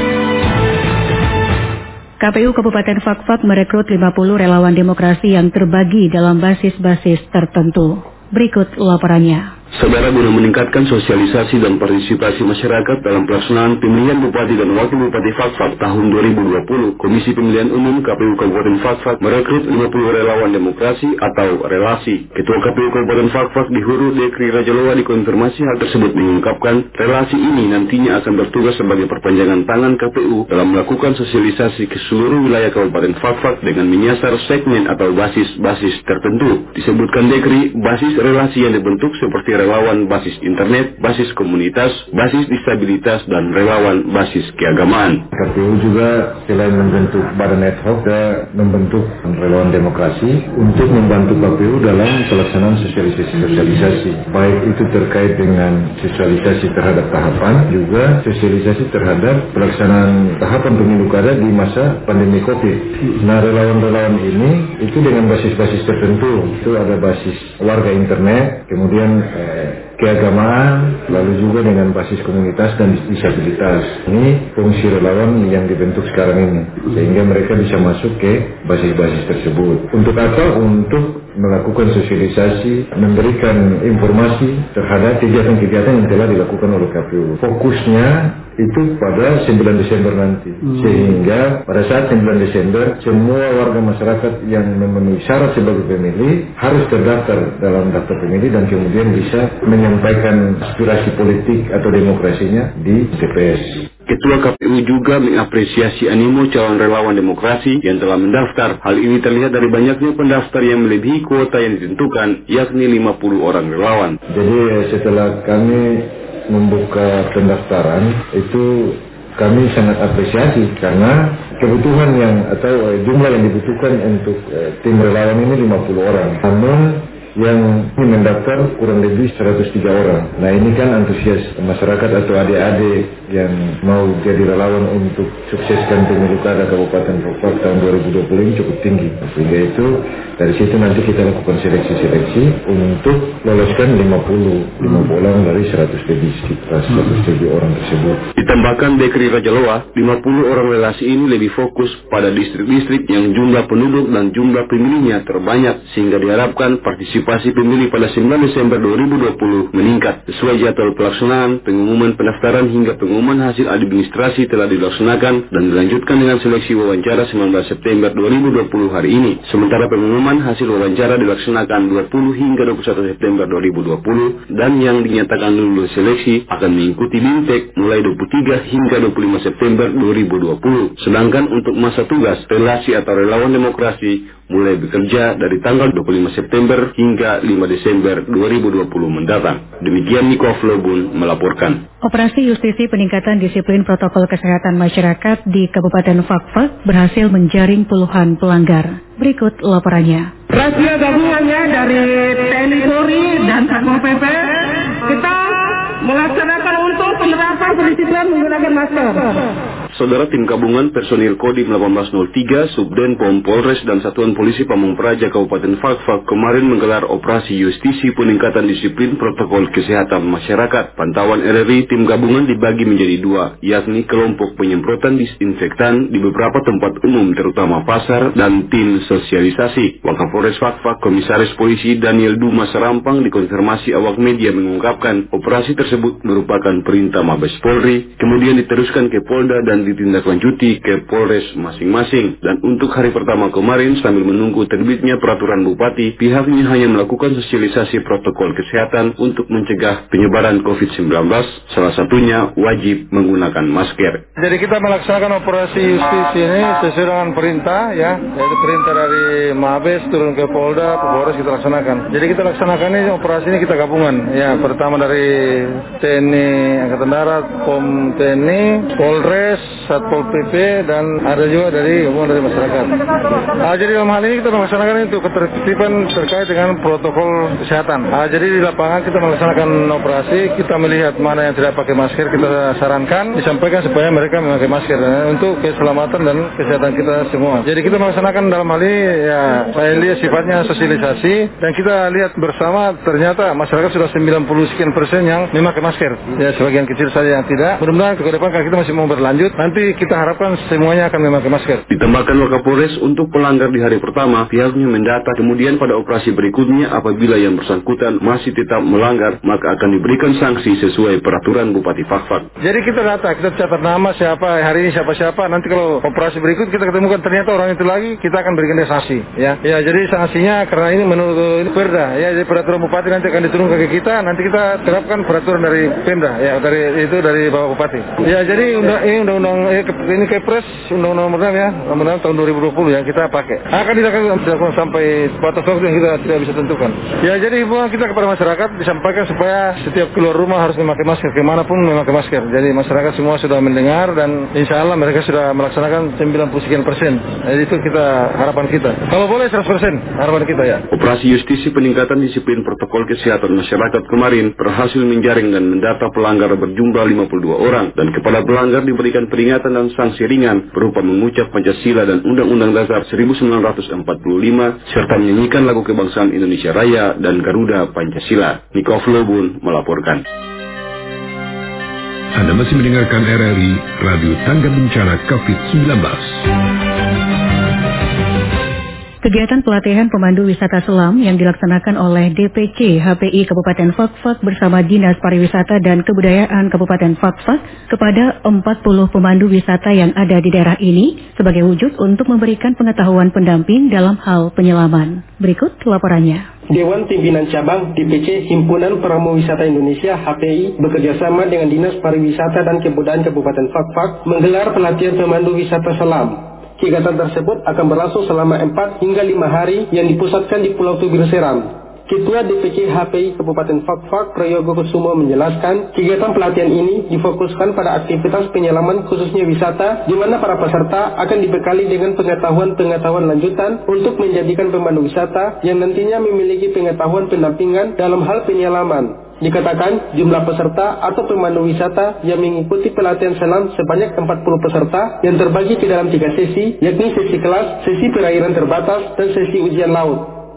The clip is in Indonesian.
KPU Kabupaten Fakfak merekrut 50 relawan demokrasi yang terbagi dalam basis-basis tertentu. Berikut laporannya. Saudara guna meningkatkan sosialisasi dan partisipasi masyarakat dalam pelaksanaan pemilihan Bupati dan Wakil Bupati Fakfak tahun 2020, Komisi Pemilihan Umum KPU Kabupaten Fakfak merekrut 50 relawan demokrasi atau relasi. Ketua KPU Kabupaten Fakfak di Huru Dekri Raja Loa dikonfirmasi hal tersebut mengungkapkan relasi ini nantinya akan bertugas sebagai perpanjangan tangan KPU dalam melakukan sosialisasi ke seluruh wilayah Kabupaten Fakfak dengan menyasar segmen atau basis-basis tertentu. Disebutkan Dekri, basis relasi yang dibentuk seperti relawan basis internet, basis komunitas, basis disabilitas, dan relawan basis keagamaan. KPU juga selain membentuk badan ad hoc, dan membentuk relawan demokrasi untuk membantu KPU dalam pelaksanaan sosialisasi-sosialisasi. Baik itu terkait dengan sosialisasi terhadap tahapan, juga sosialisasi terhadap pelaksanaan tahapan pemilu kada di masa pandemi COVID. Nah, relawan-relawan ini itu dengan basis-basis tertentu. Itu ada basis warga internet, kemudian eh, keagamaan, lalu juga dengan basis komunitas dan disabilitas. Ini fungsi relawan yang dibentuk sekarang ini, sehingga mereka bisa masuk ke basis-basis tersebut. Untuk apa? Untuk melakukan sosialisasi, memberikan informasi terhadap kegiatan-kegiatan yang telah dilakukan oleh KPU. Fokusnya itu pada 9 Desember nanti. Hmm. Sehingga pada saat 9 Desember, semua warga masyarakat yang memenuhi syarat sebagai pemilih harus terdaftar dalam daftar pemilih dan kemudian bisa menyampaikan aspirasi politik atau demokrasinya di TPS. Ketua KPU juga mengapresiasi animo calon relawan demokrasi yang telah mendaftar. Hal ini terlihat dari banyaknya pendaftar yang melebihi kuota yang ditentukan, yakni 50 orang relawan. Jadi setelah kami membuka pendaftaran, itu kami sangat apresiasi karena kebutuhan yang atau jumlah yang dibutuhkan untuk eh, tim relawan ini 50 orang. Namun yang mendaftar kurang lebih 103 orang. Nah ini kan antusias masyarakat atau adik-adik yang mau jadi relawan untuk sukseskan pemilu kada Kabupaten Pokok tahun 2020 ini cukup tinggi. Sehingga itu dari situ nanti kita lakukan seleksi-seleksi untuk loloskan 50, 50 orang dari 100 lebih sekitar 100 lebih orang tersebut. Ditambahkan Dekri Raja Loa, 50 orang relasi ini lebih fokus pada distrik-distrik yang jumlah penduduk dan jumlah pemilihnya terbanyak sehingga diharapkan partisipasi partisipasi pemilih pada 9 Desember 2020 meningkat. Sesuai jadwal pelaksanaan, pengumuman pendaftaran hingga pengumuman hasil administrasi telah dilaksanakan dan dilanjutkan dengan seleksi wawancara 19 September 2020 hari ini. Sementara pengumuman hasil wawancara dilaksanakan 20 hingga 21 September 2020 dan yang dinyatakan lulus seleksi akan mengikuti BIMTEK mulai 23 hingga 25 September 2020. Sedangkan untuk masa tugas, relasi atau relawan demokrasi mulai bekerja dari tanggal 25 September hingga 5 Desember 2020 mendatang. Demikian Niko Flobun melaporkan. Operasi Justisi Peningkatan Disiplin Protokol Kesehatan Masyarakat di Kabupaten Fakfak berhasil menjaring puluhan pelanggar. Berikut laporannya. Razia gabungannya dari TNI Polri dan Satpol PP kita melaksanakan untuk penerapan pendisiplinan menggunakan masker. Saudara tim gabungan personil Kodim 1803, Subden Pom Polres dan Satuan Polisi Pamung Praja Kabupaten Fakfak kemarin menggelar operasi justisi peningkatan disiplin protokol kesehatan masyarakat. Pantauan RRI tim gabungan dibagi menjadi dua, yakni kelompok penyemprotan disinfektan di beberapa tempat umum terutama pasar dan tim sosialisasi. Wakapolres Fakfak Komisaris Polisi Daniel Duma Serampang dikonfirmasi awak media mengungkapkan operasi tersebut merupakan perintah Mabes Polri, kemudian diteruskan ke Polda dan ditindaklanjuti ke Polres masing-masing. Dan untuk hari pertama kemarin sambil menunggu terbitnya peraturan bupati, pihaknya hanya melakukan sosialisasi protokol kesehatan untuk mencegah penyebaran COVID-19, salah satunya wajib menggunakan masker. Jadi kita melaksanakan operasi justisi ini sesuai dengan perintah ya, yaitu perintah dari Mabes turun ke Polda, Polres kita laksanakan. Jadi kita laksanakan ini operasi ini kita gabungan ya, pertama dari TNI Angkatan Darat, POM TNI, Polres, Satpol PP dan ada juga dari gabungan dari masyarakat. Nah, jadi dalam hal ini kita melaksanakan itu ketertiban terkait dengan protokol kesehatan. Nah, jadi di lapangan kita melaksanakan operasi, kita melihat mana yang tidak pakai masker, kita sarankan, disampaikan supaya mereka memakai masker nah, untuk keselamatan dan kesehatan kita semua. Jadi kita melaksanakan dalam hal ini ya saya lihat sifatnya sosialisasi dan kita lihat bersama ternyata masyarakat sudah 90 sekian persen yang memakai masker. Ya sebagian kecil saja yang tidak. Mudah-mudahan ke depan kita masih mau berlanjut, nanti kita harapkan semuanya akan memakai masker. Ditambahkan Wakapolres untuk pelanggar di hari pertama, pihaknya mendata kemudian pada operasi berikutnya apabila yang bersangkutan masih tetap melanggar, maka akan diberikan sanksi sesuai peraturan Bupati Fakfak. Jadi kita data, kita catat nama siapa hari ini siapa-siapa. Nanti kalau operasi berikut kita ketemukan ternyata orang itu lagi, kita akan berikan dia sanksi. Ya, ya jadi sanksinya karena ini menurut ini Perda, ya jadi peraturan Bupati nanti akan diturunkan ke kita. Nanti kita terapkan peraturan dari Pemda, ya dari itu dari Bapak Bupati. Ya jadi undang, ini undang-undang eh, ini Kepres undang-undang nomor ya, nomor tahun 2020 yang kita pakai. Akan dilakukan, dilakukan sampai batas waktu yang kita tidak bisa tentukan. Ya jadi himbauan kita kepada masyarakat disampaikan supaya setiap keluar rumah harus memakai masker, ke mana pun memakai masker. Jadi masyarakat semua sudah mendengar dan insya Allah mereka sudah melaksanakan 90 sekian persen. Jadi itu kita harapan kita. Kalau boleh 100 persen harapan kita ya. Operasi justisi peningkatan disiplin protokol kesehatan masyarakat kemarin berhasil menjaring dan mendata pelanggar berjumlah 52 orang dan kepada pelanggar diberikan peringatan dan sanksi ringan berupa mengucap Pancasila dan Undang-Undang Dasar 1945 serta menyanyikan lagu kebangsaan Indonesia Raya dan Garuda Pancasila. Niko Flobun melaporkan. Anda masih mendengarkan RRI Radio Tangga Bencana COVID-19. Kegiatan pelatihan pemandu wisata selam yang dilaksanakan oleh DPC HPI Kabupaten Fakfak bersama Dinas Pariwisata dan Kebudayaan Kabupaten Fakfak kepada 40 pemandu wisata yang ada di daerah ini sebagai wujud untuk memberikan pengetahuan pendamping dalam hal penyelaman. Berikut laporannya. Dewan Pimpinan Cabang DPC Himpunan Pramu Wisata Indonesia HPI bekerjasama dengan Dinas Pariwisata dan Kebudayaan Kabupaten Fakfak menggelar pelatihan pemandu wisata selam Kegiatan tersebut akan berlangsung selama 4 hingga 5 hari yang dipusatkan di Pulau Tubir Seram. Ketua DPC HPI Kabupaten Fakfak Prayogo Kusumo menjelaskan, kegiatan pelatihan ini difokuskan pada aktivitas penyelaman khususnya wisata, di mana para peserta akan dibekali dengan pengetahuan-pengetahuan lanjutan untuk menjadikan pemandu wisata yang nantinya memiliki pengetahuan pendampingan dalam hal penyelaman. Dikatakan jumlah peserta atau pemandu wisata yang mengikuti pelatihan selam sebanyak 40 peserta yang terbagi ke dalam tiga sesi, yakni sesi kelas, sesi perairan terbatas, dan sesi ujian laut.